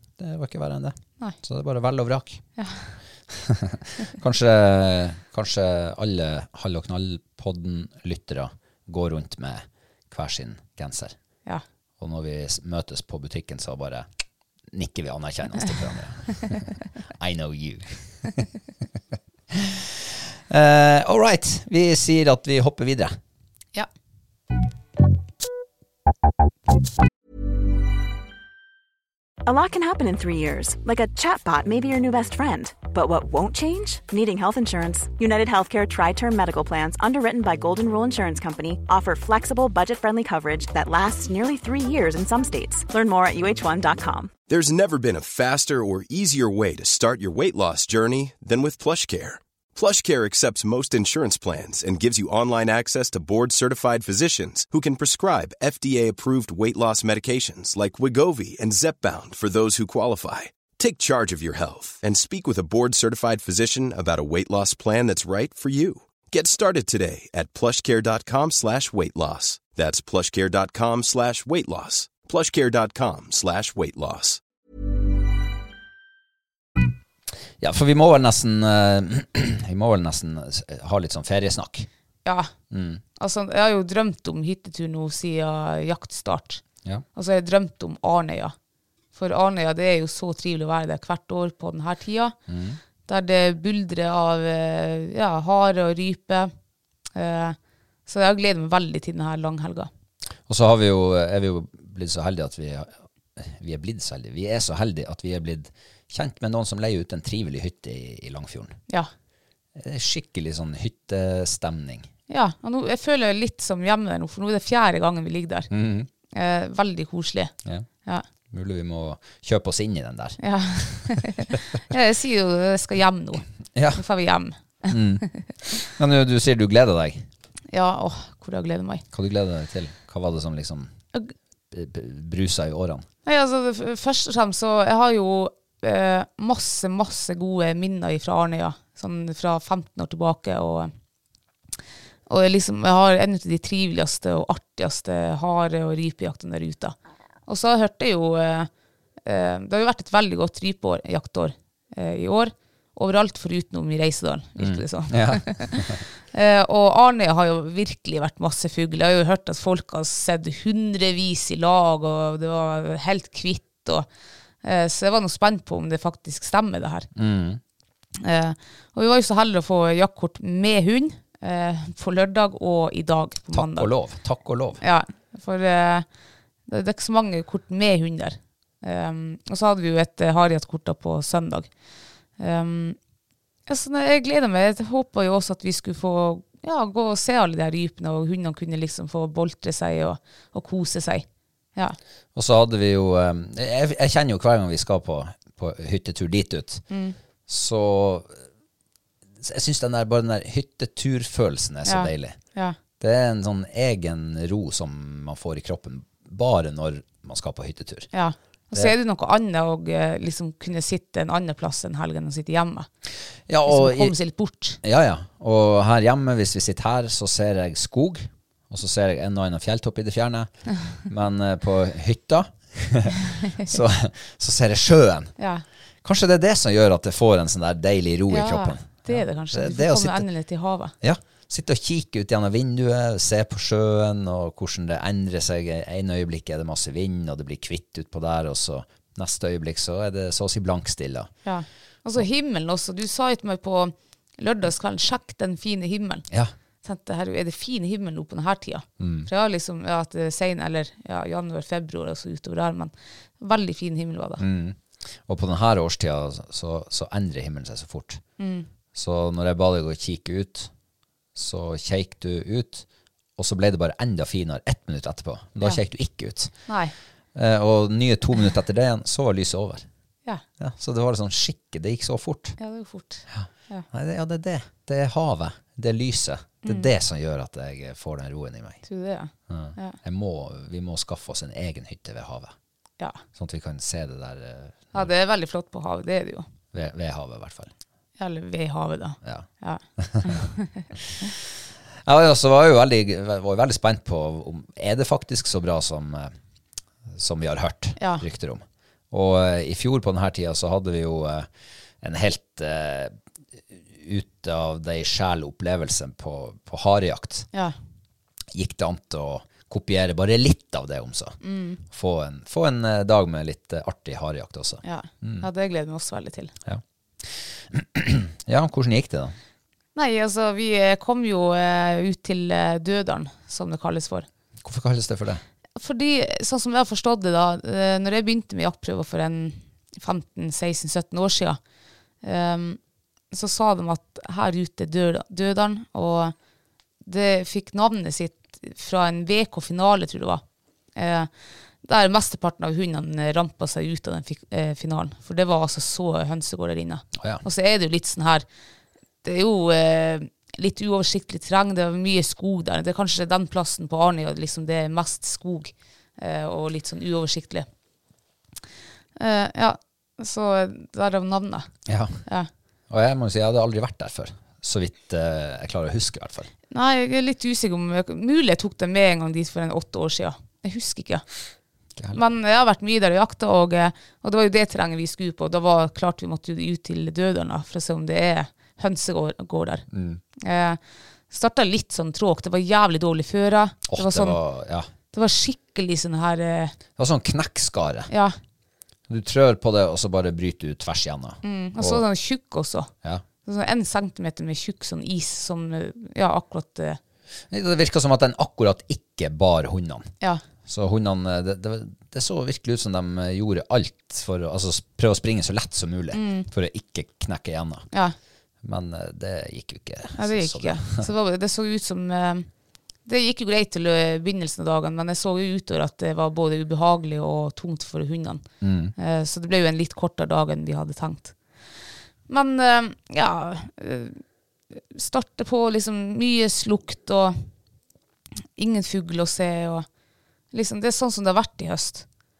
Det var ikke verre enn det. Nei. Så det er bare vel og vrak. kanskje, kanskje alle Hall og knall-podden-lyttere går rundt med hver sin genser. Ja. Og når vi s- møtes på butikken, så bare nikker vi anerkjennende til hverandre. I know you. uh, all right. Vi sier at vi hopper videre. ja. A lot can happen in three years, like a chatbot may be your new best friend. But what won't change? Needing health insurance. United Healthcare Tri Term Medical Plans, underwritten by Golden Rule Insurance Company, offer flexible, budget friendly coverage that lasts nearly three years in some states. Learn more at uh1.com. There's never been a faster or easier way to start your weight loss journey than with PlushCare. PlushCare accepts most insurance plans and gives you online access to board-certified physicians who can prescribe FDA-approved weight loss medications like Wigovi and Zepbound for those who qualify. Take charge of your health and speak with a board-certified physician about a weight loss plan that's right for you. Get started today at plushcare.com slash weight loss. That's plushcare.com slash weight loss. plushcare.com slash weight loss. Ja, for vi må vel nesten, eh, vi må vel nesten s- ha litt sånn feriesnakk. Mm. ja. Altså, jeg har jo drømt om hyttetur nå siden jaktstart. Ja. Altså, jeg har drømt om Arnøya. For Arnøya, det er jo så trivelig å være der hvert år på denne tida. Der det buldrer av eh, ja, hare og rype. Eh, Så jeg gleder meg veldig til denne langhelga. Og så har vi jo, eh, er vi jo blitt så heldige at vi, vi er blitt så heldige. Vi er så heldige at vi er blitt kjent med noen som leier ut en trivelig hytte i, i Langfjorden. Ja. Det er skikkelig sånn hyttestemning. Ja, og nå, jeg føler jeg litt som hjemme der nå, for nå er det fjerde gangen vi ligger der. Eh, veldig koselig. Ja. Ja. Mm-hmm. Mulig vi må kjøpe oss inn i den der. Ja. jeg sier jo jeg skal hjem nå. Ja. Nå får vi hjem. Mm. Men du, du sier du gleder deg. Ja, åh, hvor jeg gleder meg. Hva du gleder deg til? Hva var det som liksom b- b- brusa i årene? Nei, altså, det f- først og fremst så Jeg har jo eh, masse, masse gode minner fra Arnøya. Sånn fra 15 år tilbake. Og, og jeg liksom, jeg har en av de triveligste og artigste hare- og rypejaktene der ute. Og så hørte jeg jo eh, eh, Det har jo vært et veldig godt rypejaktår eh, i år. Overalt foruten om i Reisedalen, virker det sånn. Ja. Eh, og Arnøya har jo virkelig vært masse fugl. Jeg har jo hørt at folk har sett hundrevis i lag, og det var helt kvitt. Og, eh, så jeg var nå spent på om det faktisk stemmer, det her. Mm. Eh, og vi var jo så heldige å få jaktkort med hund eh, på lørdag og i dag på Takk mandag. og lov. Takk og lov. Ja, for eh, det, det er ikke så mange kort med hund der. Ehm, og så hadde vi jo et uh, Harriet-kort da på søndag. Ehm, altså, nei, jeg gleder meg. Jeg håpa jo også at vi skulle få ja, gå og se alle de her rypene, og hundene kunne liksom få boltre seg og, og kose seg. Ja. Og så hadde vi jo eh, Jeg, jeg kjenner jo hver gang vi skal på, på hyttetur dit ut, Mm. så så jeg syns den der, bare den der hytteturfølelsen er så Ja. deilig. ja. Det er en sånn egen ro som man får i kroppen bare når man skal på hyttetur. ja. Og så er det noe annet å eh, liksom kunne sitte en annen plass enn helgen og sitte hjemme. Ja, Liksom og i, komme seg litt bort. ja, ja. og her hjemme, hvis vi sitter her, så ser jeg skog, og så ser jeg en og annen fjelltopp i det fjerne. Men eh, på hytta så, så ser jeg sjøen. Ja. Kanskje det er det som gjør at jeg får en sånn der deilig ro i ja, kroppen. det er det kanskje. Det- Du det å får komme sitte- endelig til havet. Ja. Sitte og kikke ut gjennom vinduet, se på sjøen og hvordan det endrer seg. En øyeblikk er det masse vind, og det blir kvitt utpå der, og så neste øyeblikk så er det så å si blankstille. Ja. Og så himmelen også. Du sa jo til meg på lørdagskvelden 'sjekk den fine himmelen'. Ja. Jeg tenkte herregud, er det fin himmel nå på denne tida? For jeg har liksom ja, at det er sen, eller ja, januar-februar og så utover der, men veldig fin himmel var det. Mm. Og på denne årstida så, så endrer himmelen seg så fort. Mm. Så når jeg ba deg å kikke ut, så kjekk du ut, og så ble det bare enda finere ett minutt etterpå. Men da Ja. kjekk du ikke ut. Nei. Eh, og nye to minutter etter det igjen, så var lyset over. Ja. Ja, så det var sånn skikke, det gikk så fort. ja, det går fort. Nei, det, ja, det er det. Det er havet. Det er lyset. Det Mm. er det som gjør at jeg får den roen i meg. Tror du det? Ja. Ja. Ja. Jeg må, vi må skaffe oss en egen hytte ved havet, ja. sånn at vi kan se det der eh, Ja, det er veldig flott på havet, det er det jo. ved, ved havet, i hvert fall. Eller ved havet, da. Ja. Ja. Jeg var jo også- var jo veldig, var jo veldig spent på om er det faktisk så bra som, eh, som vi har hørt Ja. rykter om. Og eh, i fjor på denne tida så hadde vi jo eh, en helt eh, ut av deg sjæl opplevelse på, på harejakt. ja. gikk det an til å kopiere bare litt av det om så. Mm. Få, en, få en eh, dag med litt eh, artig harejakt også. Ja. ja, det gleder vi oss veldig til. Ja. ja, hvordan gikk det da? Nei, altså, vi eh, kom jo eh, ut til eh, Dødalen, som det kalles for. Hvorfor kalles det for det? Fordi, sånn som jeg har forstått det da, eh, når jeg begynte med jaktprøver for en 15-16-17 år siden, ehm, så sa de at her ute er død- døderen, og det fikk navnet sitt fra en VK-finale, tror jeg det var. Eh, der mesteparten av hundene rampa seg ut av den fik- eh, finalen. For det var altså så hønsegård der inne. Å ja. Og så er det jo litt sånn her Det er jo eh, litt uoversiktlig terreng. Det er mye skog der. Det er kanskje den plassen på Arnøya liksom det er mest skog eh, og litt sånn uoversiktlig. Eh, ja, så derav navnet. ja. Ja. Og jeg må jo si jeg hadde aldri vært der før. Så vidt eh, jeg klarer å huske i hvert fall. Nei, jeg er litt usikker om jeg, Mulig jeg tok det med en gang dit for en åtte år siden. Jeg husker ikke. Ikke heller. Men jeg har vært mye der og jakta, og, eh, og det var jo det terrenget vi skulle på. Da var klart vi måtte jo ut til Dødalen da, for å se om det er hønsegård gård der. Eh, Starta litt sånn tråk. Det var jævlig dårlig føre. Åh, det, var sånn, ja. det var skikkelig sånn her eh, det var sånn knekkskare. Ja. Du trør på det, og så bare bryter du tvers igjennom. Og så sånn tjukk også. Ja. Sånn En centimeter med tjukk sånn is som eh, Ja, akkurat eh, Det virka som at den akkurat ikke bar hundene. Ja. Så hundene, eh, det, det, det så virkelig ut som de gjorde alt for å altså, s- prøve å springe så lett som mulig Mm. for å ikke knekke igjennom. ja. Men eh, det gikk jo ikke. Ja, det så- gikk så bra. ikke. Så det, var, det så ut som eh, Det gikk jo greit til eh, begynnelsen av dagen, men jeg så jo utover at det var både ubehagelig og tungt for hundene. Mm. Eh, Så det ble jo en litt kortere dag enn vi hadde tenkt. Men eh, ja eh, Starte på liksom mye slukt og ingen fugl å se. Og liksom, det er sånn som det har vært i høst.